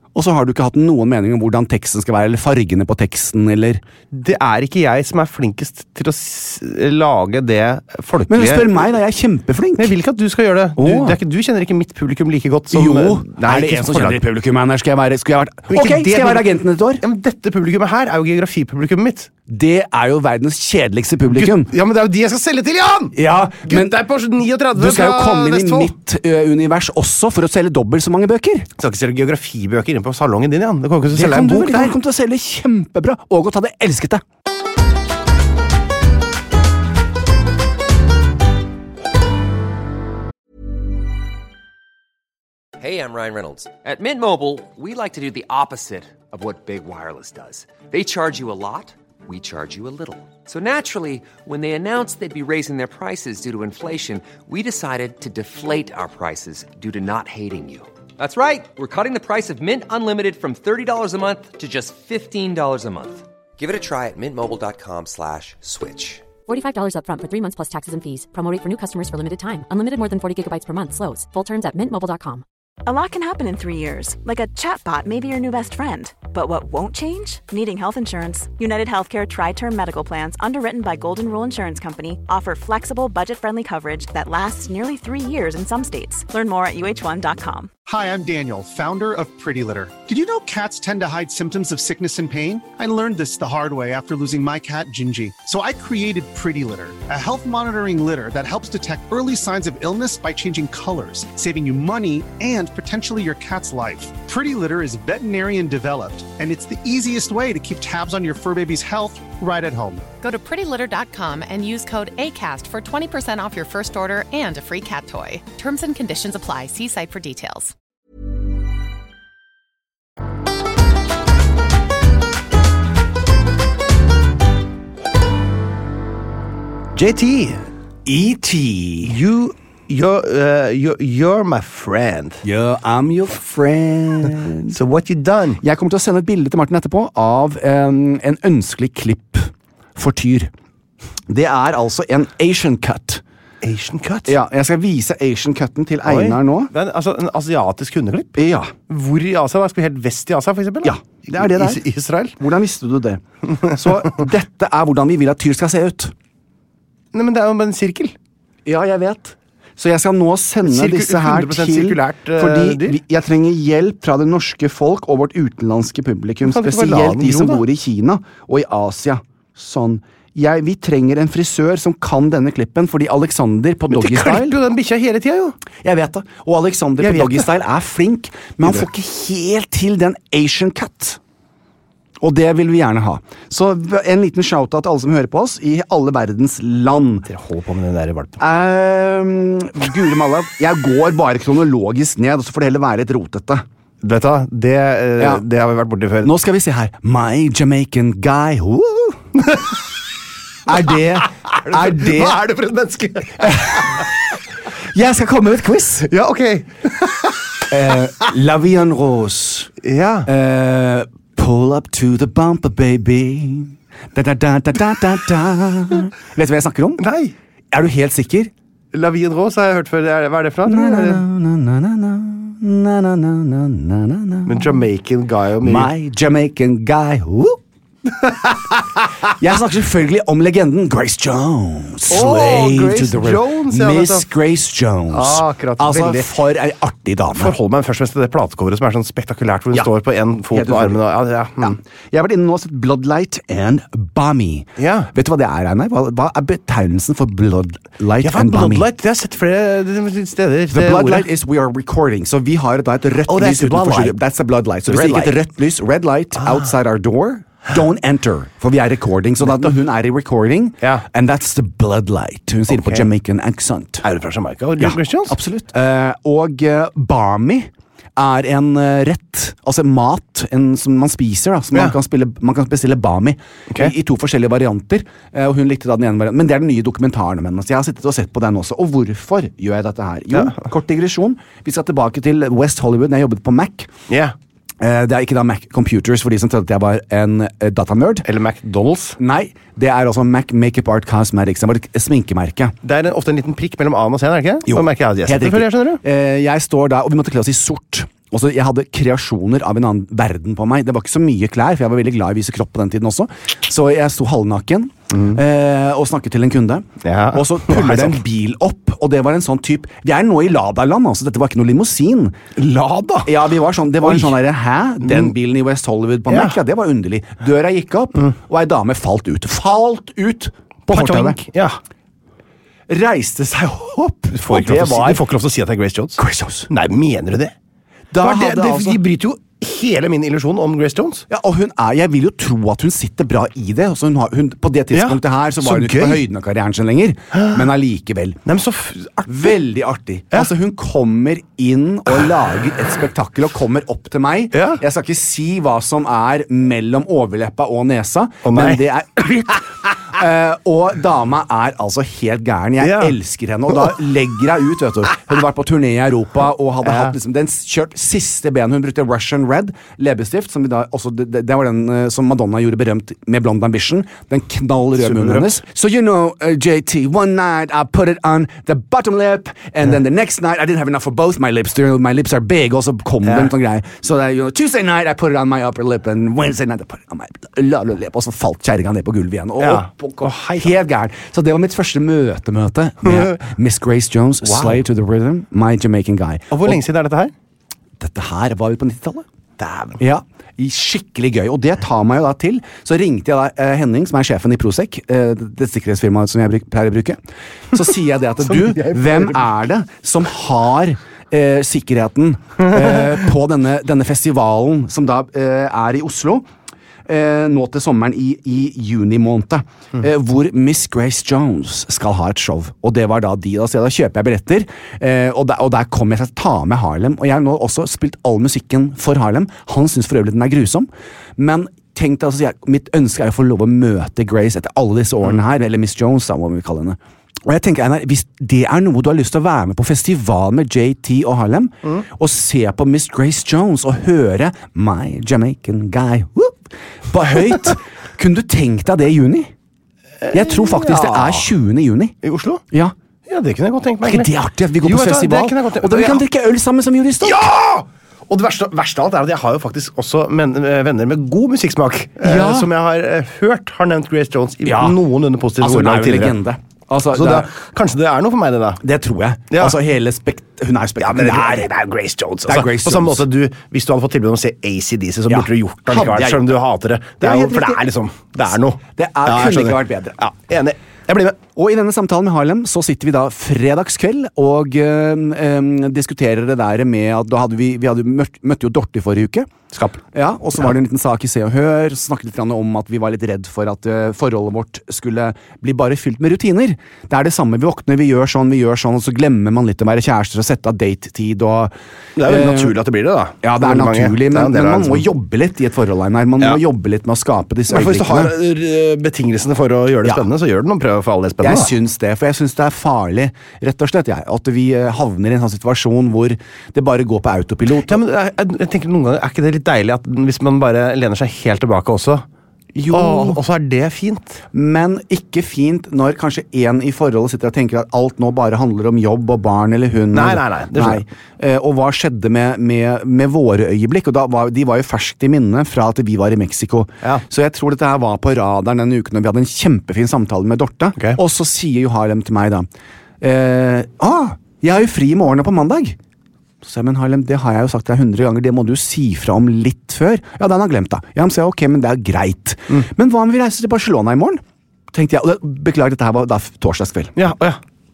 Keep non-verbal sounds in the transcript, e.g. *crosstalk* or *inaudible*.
Og så har du ikke hatt noen mening om hvordan teksten skal være, eller fargene på teksten, eller det er ikke jeg som er flinkest til å s lage det folkelige Men spør meg, da. Jeg er kjempeflink. Men Jeg vil ikke at du skal gjøre det. Du, Åh. det er ikke, du kjenner ikke mitt publikum like godt som eh, jo! Nei, er det ikke en som forlag. kjenner i publikum? Einar? Skal jeg være, skulle jeg vært, Men ok, ikke skal det jeg være publikum- agenten et år? Ja, men dette publikummet her er jo geografipublikummet mitt. Det er jo verdens kjedeligste publikum. Ja, men Det er jo de jeg skal selge til, Jan! Ja, men Gutta er på 39 du skal jo fra komme inn i Vestfold. mitt ø, univers også for å selge dobbelt så mange bøker. Jeg skal ikke selge geografibøker inne på salongen din, Jan. Det kommer ikke til å Det selge kan en du bok vel der. gjøre. Kommer til å selge kjempebra. Ågot hadde elsket det. Hey, I'm Ryan Reynolds. At Mint Mobile, we like to do the opposite of what Big Wireless does. They charge you a lot, we charge you a little. So naturally, when they announced they'd be raising their prices due to inflation, we decided to deflate our prices due to not hating you. That's right. We're cutting the price of Mint Unlimited from $30 a month to just $15 a month. Give it a try at mintmobile.com slash switch. $45 upfront for three months plus taxes and fees. Promo rate for new customers for limited time. Unlimited more than 40 gigabytes per month. Slows. Full terms at mintmobile.com. A lot can happen in three years, like a chatbot may be your new best friend. But what won't change? Needing health insurance. United Healthcare Tri Term Medical Plans, underwritten by Golden Rule Insurance Company, offer flexible, budget friendly coverage that lasts nearly three years in some states. Learn more at uh1.com. Hi, I'm Daniel, founder of Pretty Litter. Did you know cats tend to hide symptoms of sickness and pain? I learned this the hard way after losing my cat, Gingy. So I created Pretty Litter, a health monitoring litter that helps detect early signs of illness by changing colors, saving you money and potentially your cat's life. Pretty Litter is veterinarian developed, and it's the easiest way to keep tabs on your fur baby's health right at home. Go to prettylitter.com and use code ACAST for 20% off your first order and a free cat toy. Terms and conditions apply. See site for details. JT, ET. E you You're, uh, you're, you're my friend. Yeah, I'm your friend. So what you done? Jeg kommer til å sende et bilde til Martin etterpå av en, en ønskelig klipp for tyr. Det er altså en Asian cut. Asian cut? Ja, jeg skal vise Asian cutten til Oi. Einar nå. Det er en, altså, en asiatisk hundeklipp? Ja. Hvor i Asia? da? Skal vi helt vest i Asia, for eksempel? da? Ja, det er det det er. Is Israel? Hvordan visste du det? Så dette er hvordan vi vil at tyr skal se ut. Nei, men det er jo bare en sirkel. Ja, jeg vet. Så jeg skal nå sende Sirku- disse her 100% til sirkulært, eh, Fordi dyr? vi, jeg trenger hjelp fra det norske folk og vårt utenlandske publikum. Kan du ikke bare la Spesielt den de gro, som da? bor i Kina og i Asia. Sånn. Jeg, vi trenger en frisør som kan denne klippen, fordi Alexander på Men du klipper Doggystyle jo den bikkja hele tida, jo! Jeg vet det. Og Alexander Jeg på vet det. Doggystyle er flink, men han får ikke helt til den Asian cut. Og det vil vi gjerne ha. Så en liten shout-out til alle som hører på oss i alle verdens land. Dere holder på med den der valpen. Um, Guri malla, jeg går bare kronologisk ned, og så får det heller være litt rotete. Vet du hva, det, eh, Ja. det har vi vært borti før. Nå skal vi se her. My Jamaican guy woo. *laughs* Er det *laughs* Er det Hva er det for et menneske?! *laughs* Jeg skal komme med et quiz! ja, ok! Eh, *laughs* La vie en rose. Ja. Eh, pull up to the bumper, baby. Da-da-da-da-da-da. Vet du hva jeg snakker om? Nei! Er du helt sikker? La Vie en Rose har jeg hørt før. Det er- Hva er det fra? tror du? Na-na-na-na-na-na-na-na-na-na-na. Men Jamaican guy og mye My Jamaican guy whoop. Jeg snakker selvfølgelig om legenden Grace Jones. Slave Grace to the rhythm. Jones, ja, Miss nettopp. Grace Jones. Ah, akkurat, altså, veldig. for ei artig dame. Forhold meg først og fremst til det platecoveret som er sånn spektakulært, hvor hun Ja. står på én fot Helt med armene og ja, ja. ja. Mm. Jeg har vært inne nå og sett Bloodlight and Bami. Ja. Vet du hva det er, Einar? Hva, hva er betegnelsen for Bloodlight Ja, for and Bami? Bloodlight, det har jeg sett flere steder. The det bloodlight ordet. is we are recording. Så vi har da et rødt Oh, that's lys the utenfor bloodlight. studio. That's the bloodlight. Så The hvis red det ikke er et light. Ah. rødt lys, red light outside our door, don't enter. For vi er recording. Så da når hun er i recording, Ja. and that's the bloodlight. Hun sier det på Ok. Jamaican accent. Er du fra Jamaica? Og Ja, Grace Jones? absolutt. Eh, og eh, barmi er en eh, rett, altså mat, en, som man spiser. da, som Ja. man, kan spille, man kan bestille barmi Ok. i, i to forskjellige varianter. eh, og hun likte da den ene varianten, Men det er den nye dokumentaren om henne. Så jeg har sittet og sett på den også. Og hvorfor gjør jeg dette her? Jo, kort digresjon. Vi skal tilbake til West Hollywood, da jeg jobbet på Mac. Ja. Eh, det er ikke da Mac Computers, for de som trodde at jeg var en eh, datanerd. Eller McDonald's. Nei, det er altså Mac Makeup Art Cosmetics. Det var et sminkemerke. Det er en, ofte en liten prikk mellom A-en og C-en, er det ikke? Jo, Og merker jeg at jeg helt setter før, jeg riktig. skjønner du? Eh, jeg står der, og vi måtte kle oss i sort. Og så Jeg hadde kreasjoner av en annen verden på meg. Det var ikke så mye klær, for jeg var veldig glad i å vise kropp på den tiden også. Så jeg sto halvnaken eh, og snakket til en kunde. Mm. *laughs* Ja. sånn. Og så puller Nei, det en sant. bil opp, og det var en sånn type Vi er nå i Ladaland, altså. Dette var ikke noe limousin. Lada! Mm. Ja, vi var sånn, Det var en sånn derre Hæ? Den bilen i West Hollywood på Ja. Mm. Mac? Ja, det var underlig. Døra gikk opp, og ei dame falt ut. Falt ut på fortauet! Ja. Reiste seg opp. Du og får, det ikke lov til å si, var du får ikke lov til å si at det er Grace Jones. Grace Jones. Nei, mener du det? Da Hva er det, hadde det, altså- De bryter jo hele min illusjon om Grace Jones. Ja, og hun er, Jeg vil jo tro at hun sitter bra i det. Altså hun har, hun, på det tidspunktet her så så var hun ikke på gøy. høyden av karrieren sin lenger, men allikevel. Nei, men så f artig. Veldig artig. Altså Hun kommer inn og lager et spektakel og kommer opp til meg. Ja. Jeg skal ikke si hva som er mellom overleppa og nesa, Å, nei. men det er *clears throat* hvitt. Eh, og dama er altså helt gæren. Jeg Ja. elsker henne. Og da legger hun ut. vet du Hun har vært på turné i Europa og hadde hatt liksom, den s- kjørt siste benet. Hun brukte Russian Red leppestift. Som vi da også, det, det det var den eh, som Madonna gjorde berømt med Blond Ambition. Den knall røde munnen Superrødt. hennes. So you know, uh, JT, one night I put it on the bottom lip, and then the next night I didn't have enough for both my lips. You know, my lips are big, og så kom det en sånn greie. So that, you know, Tuesday night I put it on my upper lip, and Wednesday night I put it on my lower lip. Og så falt kjerringa ned på gulvet igjen. Og Ja. opp, og, og, helt gæren. Så det var mitt første møtemøte med Miss Grace Jones, Slave to the Rhythm, My Jamaican Guy. Og hvor lenge siden er dette her? Dette her var jo på 90-tallet. Ja, i- Skikkelig gøy. Og det tar meg jo da til. Så ringte jeg da eh, Henning, som er sjefen i Prosec, eh, det sikkerhetsfirmaet som jeg bruk, pleier å bruke. Så sier jeg det *laughs* at du, hvem er det som har eh, sikkerheten eh, på denne, denne festivalen som da eh, er i Oslo? Eh, nå til sommeren i, i juni måned, eh, hvor Miss Grace Jones skal ha et show. Og det var da de. Da, så da kjøper jeg billetter, eh, og, der, og der kom jeg til å ta med Harlem. Og jeg har nå også spilt all musikken for Harlem. Han syns for øvrig den er grusom. Men tenk Mm. deg, altså, jeg, mitt ønske er å få lov å møte Grace etter alle disse årene her, eller Miss Jones, da, må vi kalle henne. Og jeg tenker, Einar, Hvis det er noe du har lyst til å være med på festival med JT og Harlem, Mm. og se på Miss Grace Jones og høre My Jamaican Guy whoop, på høyt *laughs* Kunne du tenkt deg det i juni? Jeg tror faktisk det ja. er 20. juni. I Oslo? Ja. Ja, det kunne jeg godt tenke meg. Er ikke det egentlig. artig? at Vi går Jo, på vet du hva, det festival, kunne jeg godt tenke- og da vi Ja. kan drikke øl sammen som Juri Stopp. Ja! Og det verste, verste av alt er at jeg har jo faktisk også men, eh, venner med god musikksmak. eh, Ja. som jeg har eh, hørt har nevnt Grace Jones i Ja. noenlunde positive Altså, hun er ordelag jo en tidligere. legende. Altså, Så det, da, er, kanskje det er noe for meg, det da. det tror jeg. Ja. Altså, hele spekt... Hun er jo Ja, men det, spektakulær. det er Grace Jones. Det er Altså, Grace på samme Jones. måte du, Hvis du hadde fått tilbud om å se ACDC, så Ja. burde du gjort det Hadde likevel, jeg selv om gjort du hater det. er det, er, jo- helt for det riktig. er liksom Det er noe. Det er- jeg kunne skjønner. ikke vært bedre. Ja, Enig. Jeg blir med. Og i denne samtalen med Harlem så sitter vi da fredagskveld og øhm, øhm, diskuterer det der med at da hadde vi, vi hadde møtt, møtte jo Dorte forrige uke. Skap. Ja, Og så var det en liten sak i Se og Hør. Så snakket litt grann om at vi var litt redd for at øh, forholdet vårt skulle bli bare fylt med rutiner. Det er det samme. Vi våkner, vi gjør sånn, vi gjør sånn, og så glemmer man litt å være kjærester og sette av datetid og Det er jo øh, naturlig at det blir det, da. Ja, det For er mange. naturlig, Det er men, en del men av man en må sånn- jobbe litt i et forhold, Einar. Man Ja. må jobbe litt med å skape disse Men Hvis du har øyeblikkene. eh, betingelser for å gjøre det Ja. spennende, så gjør det noe. Prøv for all del spennende. Jeg da. syns det, for jeg syns det er farlig, rett og slett. Jeg, at vi eh, havner i en sånn situasjon hvor det bare går på autopilot. Ja, men jeg, jeg, jeg tenker noen ganger, Er ikke det litt deilig at hvis man bare lener seg helt tilbake også? Jo. Åh, og så er det fint. Men ikke fint når kanskje én i forholdet sitter og tenker at alt nå bare handler om jobb og barn eller hund. Nei, nei, nei, det skjønner jeg. Eh, Og hva skjedde med, med, med våre øyeblikk? Og da var, de var jo ferskt i minne fra at vi var i Mexico. Ja. Så jeg tror dette her var på radaren denne uken, og vi hadde en kjempefin samtale med Dorte. Ok. Og så sier jo Harlem til meg da eh, ah, jeg har jo fri i morgen og på mandag. Så sa jeg, men Harlem, det har jeg jo sagt til deg 100 ganger, det må du si fra om litt før. Ja, den har glemt da. Ja, men så jeg, ok, men det er greit. Mm. Men hva om vi reiser til Barcelona i morgen? Tenkte jeg, og det- Beklager, dette her var da torsdagskveld. Ja, å ja.